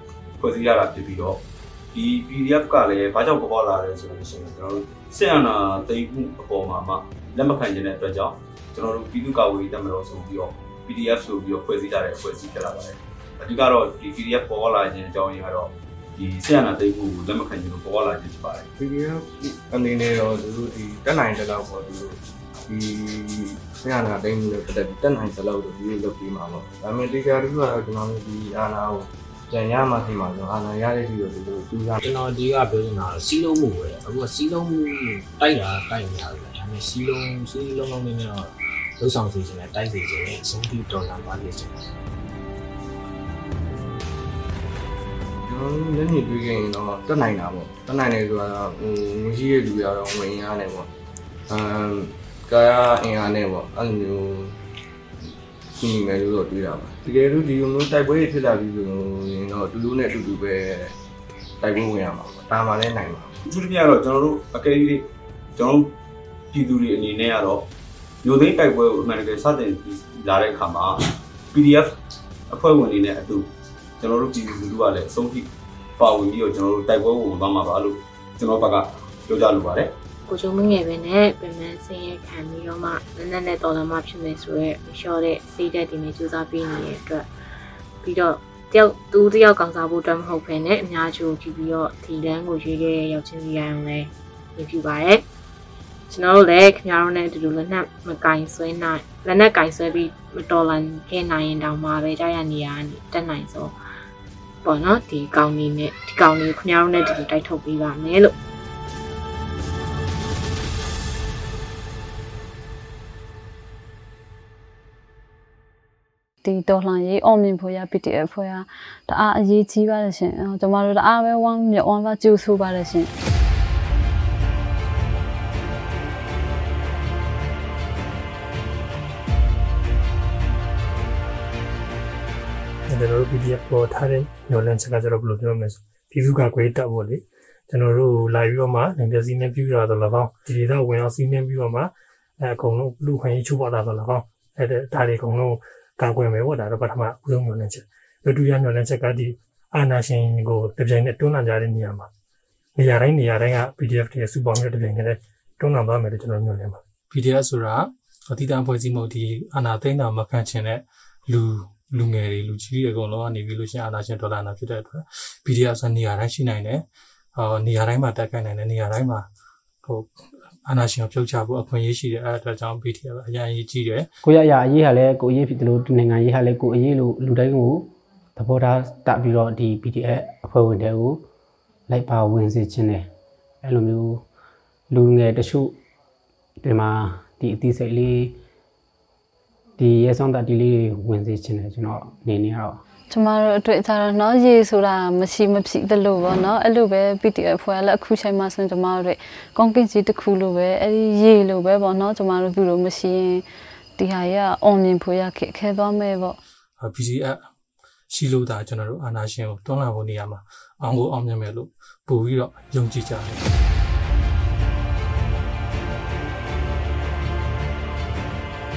ဖွဲ့စည်းရတာဖြစ်ပြီးတော့ဒီ PDF ကလည်းဘာကြောင့်ပေါ်လာလဲဆိုလို့ရှိရင်ကျွန်တော်တို့စစ်အာဏာသိမ်းမှုအပေါ်မှာမှလက်မခံခြင်းတဲ့အတွက်ကြောင့် ကျွန်တော်တို့ပြည်သူ့ကာကွယ်ရေးတပ်မတော်ဆိုပြီးတော့ PDF ဆိုပြီးတော့ဖွဲ့စည်းကြတဲ့ဖွဲ့စည်းဖြစ်လာပါတယ်အဓိကတော့ဒီ PDF ပေါ်လာခြင်းအကြောင်းရင်းကတော့ဒီစစ်အာဏာသိမ်းမှုကိုလက်မခံခြင်းလို့ပေါ်လာခြင်းဖြစ်ပါတယ် PDF အနေနဲ့တော့သူတို့ဒီတက်နိုင်တဲ့လောက်ပေါ့သူတို့ဒီဆရာနာတိုင်းလို့ပတ်သက်ပြီးတက်နိုင်တဲ့လောက်တော့ဒီလိုလုပ်ပြီးမှာပေါ့ဒါပေမဲ့တေချာတူကတော့ကျွန်တော်တို့ဒီအာနာကိုပြန်ရမှသိမှာဆိုအာနာရတဲ့ဒီလိုဒီလိုတူစားကျွန်တော်ဒီကပြောနေတာစီးလုံးမှုပဲအခုကစီးလုံးမှုတိုက်တာတိုက်နေရတယ်ဒါပေမဲ့စီးလုံးစီးလုံးလုံးနေတော့ လှုပ်ဆောင်စီခြင်းနဲ့တိုက်စီခြင်းနဲ့အဆုံးထိတော်လာပါလိမ့်မယ်ကျွန်တော်တို့လည်းနေတွေ့ခဲ့ရင်တော့တက်နိုင်တာပေါ့တက်နိုင်တယ်ဆိုတာဟိုငွေကြီးရဲ့လူတွေကတော့ဝင်ရနေပေါ့အမ်ကာယအင်အားနဲ့ပေါ့အဲ့လိုမျိုးဒီမယ်လို့တော့တွေးတာပါတကယ်လို့ဒီလိုမျိုးတိုက်ပွဲတွေဖြစ်လာပြီဆိုရင်တော့တူတူနဲ့အတူတူပဲတိုက်ပွဲဝင်ရမှာပေါ့ဒါမှလည်းနိုင်ပါအထူးသဖြင့်ကတော့ကျွန်တော်တို့အကယ်၍ကျွန်တော်တို့ပြည်သူတွေအနေနဲ့ကတော့ မျိုးသိန်းတိုက်ပွဲကိုအမှန်တကယ်စတင်လာတဲ့အခါမှာ PDF အဖွဲ့ဝင်တွေနဲ့အတူကျွန်တော်တို့ပြည်သူလူထုကလည်းအဆုံးထိပါဝင်ပြီးတော့ကျွန်တော်တို့တိုက်ပွဲဝင်သွားမှာပါလို့ကျွန်တော်ဘက်ကပြောကြလိုပါတယ်ကိုချုံမငယ်ပဲနဲ့ပြန်မှန်ဆင်းရဲခံပြီးတော့မှနက်နက်နဲ့တော်တော်မှဖြစ်မယ်ဆိုတော့ရှော့တဲ့စိတ်ဓာတ်တွေနဲ့စူးစမ်းပေးနေတဲ့အတွက်ပြီးတော့တယောက်သူတယောက်ကောင်စားဖို့အတွက်မဟုတ်ဘဲနဲ့အများကြီးကိုကြည့်ပြီးတော့ဒီလမ်းကိုရွေးခဲ့တဲ့ရောက်ချင်းစီရအောင်လဲမြင်ပြပါတယ် ကျွန်တော်တို့လည်းခင်ဗျားတို့နဲ့အတူတူလက်နက်မကင်ဆွဲနိုင်လက်နက်ကင်ဆွဲပြီးမတော်လန်ခဲ့နိုင်ရင်တောင်မှပဲကြားရနေရတက်နိုင်ဆိုပေါ့နော်ဒီကောင်လေးနဲ့ဒီကောင်လေးကိုခင်ဗျားတို့နဲ့အတူတူတိုက်ထုတ်ပေးပါမယ်လို့ဒီတော်လှန်ရေးအောင်မြင်ဖို့ရ PDF ဖွဲ့ရတအားအရေးကြီးပါတယ်ရှင်အဲကျွန်တော်တို့တအားပဲဝမ်းမြဝမ်းပါကြိုးဆိုပါတယ်ရှင် ကျွန်တော်တို့ PDF ပေါ်ထားတဲ့ညွှန်လန်းချက်ကကျတော့ဘယ်လိုပြောမလဲဆိုပြည်သူ့ကကွေးတက်ဖို့လေကျွန်တော်တို့လာပြီးတော့မှနိုင်ငံစီးနှင်းပြူရတော့၎င်းဒီဒေသဝင်အောင်စီးနှင်းပြီးတော့မှအဲအကုန်လုံးလူခွင့်ရေးချိုးပေါ်တာတော့၎င်းအဲဒါတွေအကုန်လုံးကာကွယ်မယ်ပေါ့ဒါတော့ပထမဦးဆုံးညွှန်လန်းချက်ဒုတိယညွှန်လန်းချက်ကဒီအာနာရှင်ကိုတပြိုင်နက်တွန်းလှန်ကြတဲ့နေရာမှာနေရာတိုင်းနေရာတိုင်းက PDF တွေစုပေါင်းပြီးတပြိုင်နက်တွန်းလှန်သွားမယ်လို့ကျွန်တော်ညွှန်လန်းပါ PDF ဆိုတာအတိအတဖွဲ့စည်းမှုဒီအာနာသိန်းတာမခံချင်တဲ့လူ လူငယ်တွေလူကြီးတွေအကုန်လုံးကနေပြီးလို့ရှိရင်အာနာရှင်ဒေါ်လာနာဖြစ်တဲ့အတွက် PDF ဆိုနေရာတိုင်းရှိနိုင်တယ်။ဟောနေရာတိုင်းမှာတက်ခိုင်းနိုင်တယ်နေရာတိုင်းမှာဟိုအာနာရှင်ကိုပြုတ်ချဖို့အခွင့်အရေးရှိတယ်အဲ့အတွက်ကြောင့် PDF အရင်အရေးကြီးတယ်ကိုရအရာအရေးဟာလည်းကိုအရေးဖြစ်တယ်လို့ဒီနိုင်ငံရေးဟာလည်းကိုအရေးလို့လူတိုင်းကိုသဘောထားတပြီးတော့ဒီ PDF အဖွဲ့ဝင်တွေကိုလိုက်ပါဝင်စေခြင်းတယ်အဲ့လိုမျိုးလူငယ်တချို့ဒီမှာဒီအသေးစိတ်လေး ဒီရဲဆောင်တာဒီလေးတွေဝင်စေချင်တယ်ကျွန်တော်အနေနဲ့ကတော့ကျမတို့အတွေ့အကြုံတော့เนาะရေဆိုတာမရှိမဖြစ်သလိုပေါ့เนาะအဲ့လိုပဲ PDF ဖွဲ့လည်းအခုချိန်မှဆိုကျမတို့တွေကွန်ကရစ်ကြီးတစ်ခုလိုပဲအဲ့ဒီရေလိုပဲပေါ့เนาะကျမတို့သူတို့မရှိရင်ဒီဟာရအောင်မြင်ဖို့ရခက်ခဲသွားမယ်ပေါ့ PDF ရှိလို့ဒါကျွန်တော်တို့အာနာရှင်ကိုတွန်းလှန်ဖို့နေရာမှာအောင်ကိုအောင်မြင်မယ်လို့ပို့ပြီးတော့ယုံကြည်ကြတယ်